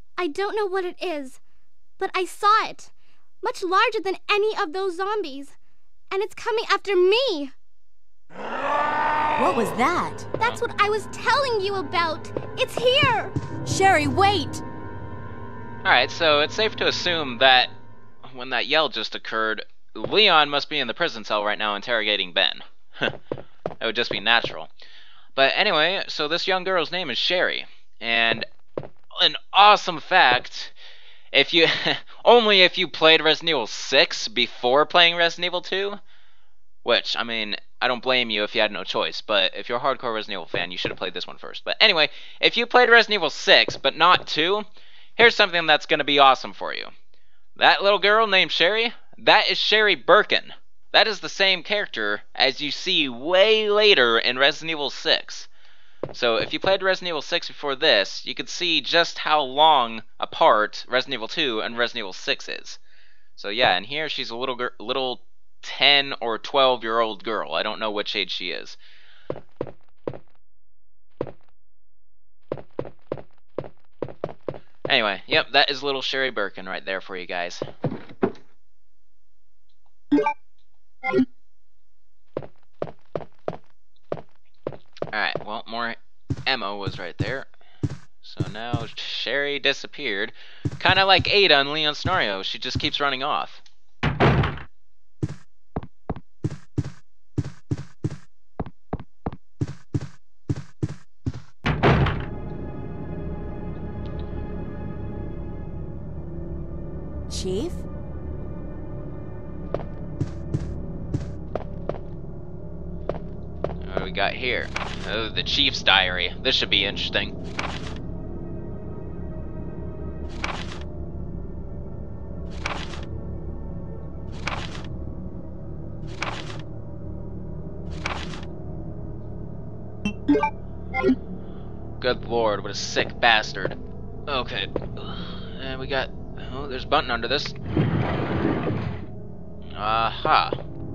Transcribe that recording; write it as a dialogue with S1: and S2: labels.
S1: I don't know what it is, but I saw it. Much larger than any of those zombies. And it's coming after me.
S2: What was that?
S1: That's what I was telling you about. It's here.
S2: Sherry, wait!
S3: Alright, so it's safe to assume that when that yell just occurred, Leon must be in the prison cell right now interrogating Ben. that would just be natural. But anyway, so this young girl's name is Sherry. And an awesome fact if you only if you played Resident Evil 6 before playing Resident Evil 2, which I mean, I don't blame you if you had no choice, but if you're a hardcore Resident Evil fan, you should have played this one first. But anyway, if you played Resident Evil 6 but not 2, here's something that's going to be awesome for you. That little girl named Sherry, that is Sherry Birkin. That is the same character as you see way later in Resident Evil 6. So if you played Resident Evil 6 before this, you could see just how long apart Resident Evil 2 and Resident Evil 6 is. So yeah, and here she's a little little 10 or 12 year old girl. I don't know which age she is. Anyway, yep, that is little Sherry Birkin right there for you guys. Alright, well, more ammo was right there. So now Sherry disappeared. Kind of like Ada in Leon Scenario, she just keeps running off.
S2: Chief?
S3: What do we got here? Oh, the Chief's Diary. This should be interesting. Good lord, what a sick bastard. Okay. And we got... Oh, there's a button under this. Aha.